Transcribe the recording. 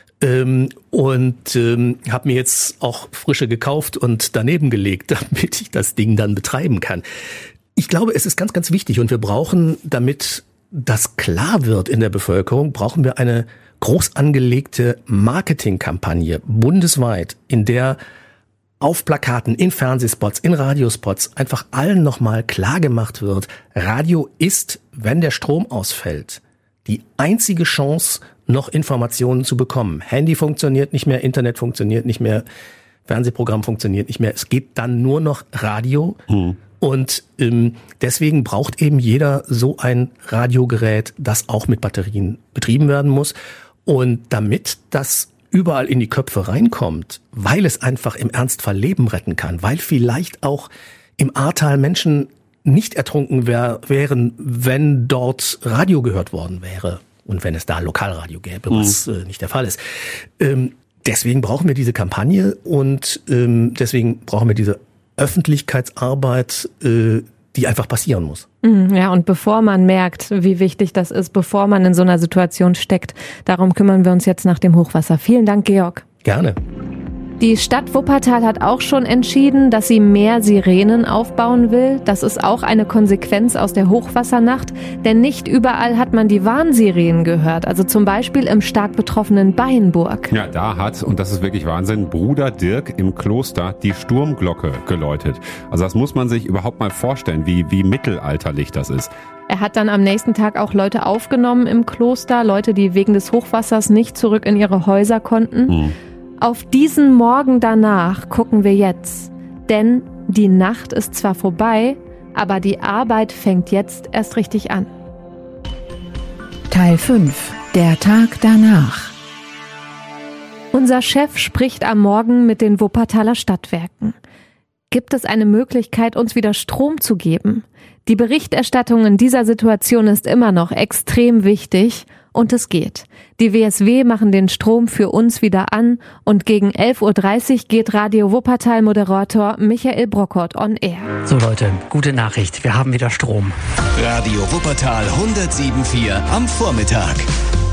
Ähm, und ähm, habe mir jetzt auch frische gekauft und daneben gelegt, damit ich das Ding dann betreiben kann. Ich glaube, es ist ganz, ganz wichtig und wir brauchen, damit das klar wird in der Bevölkerung, brauchen wir eine groß angelegte Marketingkampagne bundesweit, in der auf Plakaten, in Fernsehspots, in Radiospots einfach allen nochmal klar gemacht wird, Radio ist, wenn der Strom ausfällt, die einzige Chance, noch Informationen zu bekommen. Handy funktioniert nicht mehr, Internet funktioniert nicht mehr, Fernsehprogramm funktioniert nicht mehr. Es geht dann nur noch Radio. Und ähm, deswegen braucht eben jeder so ein Radiogerät, das auch mit Batterien betrieben werden muss. Und damit das überall in die Köpfe reinkommt, weil es einfach im Ernstfall Leben retten kann, weil vielleicht auch im Ahrtal Menschen nicht ertrunken wär, wären, wenn dort Radio gehört worden wäre und wenn es da Lokalradio gäbe, was äh, nicht der Fall ist. Ähm, deswegen brauchen wir diese Kampagne und ähm, deswegen brauchen wir diese Öffentlichkeitsarbeit, äh, die einfach passieren muss. Mhm, Ja, und bevor man merkt, wie wichtig das ist, bevor man in so einer Situation steckt, darum kümmern wir uns jetzt nach dem Hochwasser. Vielen Dank, Georg. Gerne. Die Stadt Wuppertal hat auch schon entschieden, dass sie mehr Sirenen aufbauen will. Das ist auch eine Konsequenz aus der Hochwassernacht, denn nicht überall hat man die Warnsirenen gehört. Also zum Beispiel im stark betroffenen Beinburg. Ja, da hat, und das ist wirklich Wahnsinn, Bruder Dirk im Kloster die Sturmglocke geläutet. Also das muss man sich überhaupt mal vorstellen, wie, wie mittelalterlich das ist. Er hat dann am nächsten Tag auch Leute aufgenommen im Kloster, Leute, die wegen des Hochwassers nicht zurück in ihre Häuser konnten. Auf diesen Morgen danach gucken wir jetzt. Denn die Nacht ist zwar vorbei, aber die Arbeit fängt jetzt erst richtig an. Teil 5. Der Tag danach. Unser Chef spricht am Morgen mit den Wuppertaler Stadtwerken. Gibt es eine Möglichkeit, uns wieder Strom zu geben? Die Berichterstattung in dieser Situation ist immer noch extrem wichtig Und es geht. Die WSW machen den Strom für uns wieder an und gegen 11.30 Uhr geht Radio Wuppertal-Moderator Michael Brockert on Air. So Leute, gute Nachricht. Wir haben wieder Strom. Radio Wuppertal 107.4 am Vormittag.